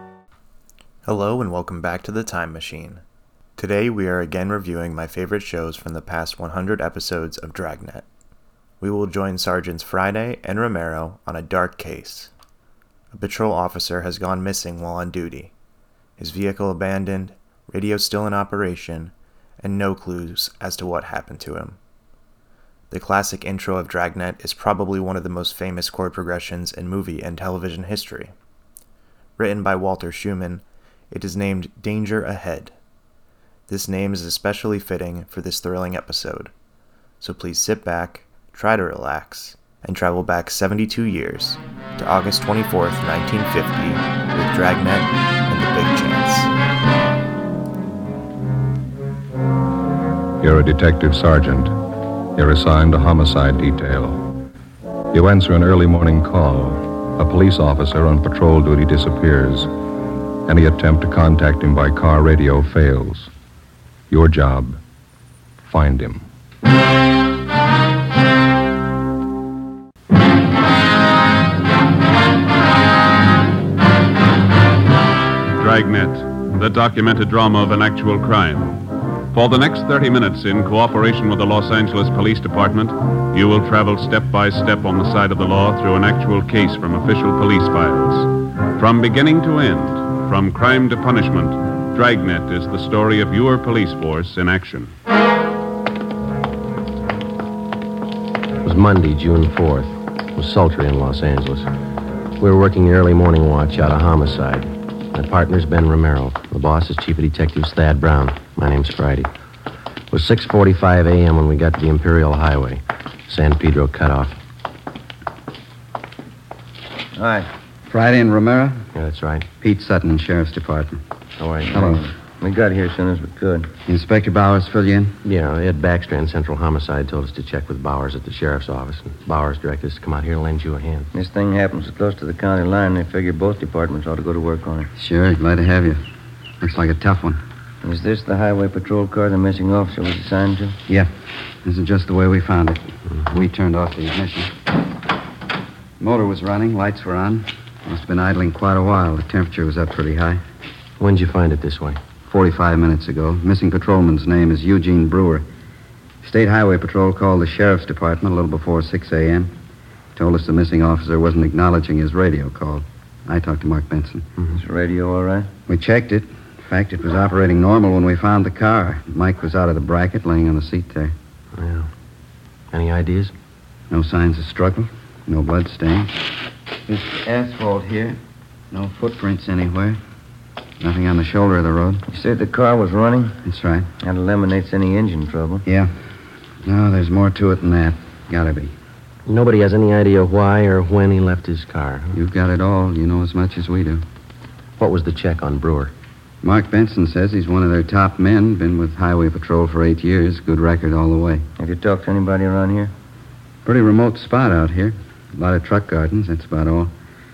Hello, and welcome back to The Time Machine. Today, we are again reviewing my favorite shows from the past 100 episodes of Dragnet. We will join Sergeants Friday and Romero on a dark case. A patrol officer has gone missing while on duty, his vehicle abandoned, radio still in operation, and no clues as to what happened to him. The classic intro of Dragnet is probably one of the most famous chord progressions in movie and television history. Written by Walter Schumann, it is named Danger Ahead. This name is especially fitting for this thrilling episode. So please sit back, try to relax, and travel back 72 years to August 24th, 1950 with Dragnet and the Big Chance. You're a detective sergeant. You're assigned a homicide detail. You answer an early morning call. A police officer on patrol duty disappears. Any attempt to contact him by car radio fails. Your job find him. Dragnet, the documented drama of an actual crime. For the next 30 minutes, in cooperation with the Los Angeles Police Department, you will travel step by step on the side of the law through an actual case from official police files. From beginning to end, from crime to punishment, Dragnet is the story of your police force in action. It was Monday, June 4th. It was sultry in Los Angeles. We were working the early morning watch out of homicide. My partner's Ben Romero. The boss is Chief of Detectives Thad Brown. My name's Friday. It was 6.45 a.m. when we got to the Imperial Highway, San Pedro cutoff. Hi. Friday and Romero, Yeah, that's right. Pete Sutton, Sheriff's Department. How are you? Hello. We got here as soon as we could. Inspector Bowers fill you in? Yeah, Ed Baxter in Central Homicide told us to check with Bowers at the sheriff's office. And Bowers directed us to come out here and lend you a hand. This thing happens close to the county line. They figure both departments ought to go to work on it. Sure, glad to have you. Looks like a tough one. Is this the highway patrol car the missing officer was assigned to? Yeah, this is just the way we found it. We turned off the ignition. Motor was running, lights were on. Must have been idling quite a while. The temperature was up pretty high. When'd you find it this way? 45 minutes ago. Missing patrolman's name is Eugene Brewer. State Highway Patrol called the Sheriff's Department a little before 6 a.m. Told us the missing officer wasn't acknowledging his radio call. I talked to Mark Benson. Mm-hmm. Is the radio all right? We checked it. In fact, it was operating normal when we found the car. Mike was out of the bracket, laying on the seat there. Yeah. Any ideas? No signs of struggle, no blood stains. This asphalt here. no footprints anywhere. Nothing on the shoulder of the road. You said the car was running? That's right. That eliminates any engine trouble. Yeah. No, there's more to it than that. Gotta be. Nobody has any idea why or when he left his car. huh? You've got it all. You know as much as we do. What was the check on Brewer? Mark Benson says he's one of their top men. Been with Highway Patrol for eight years. Good record all the way. Have you talked to anybody around here? Pretty remote spot out here. A lot of truck gardens, that's about all.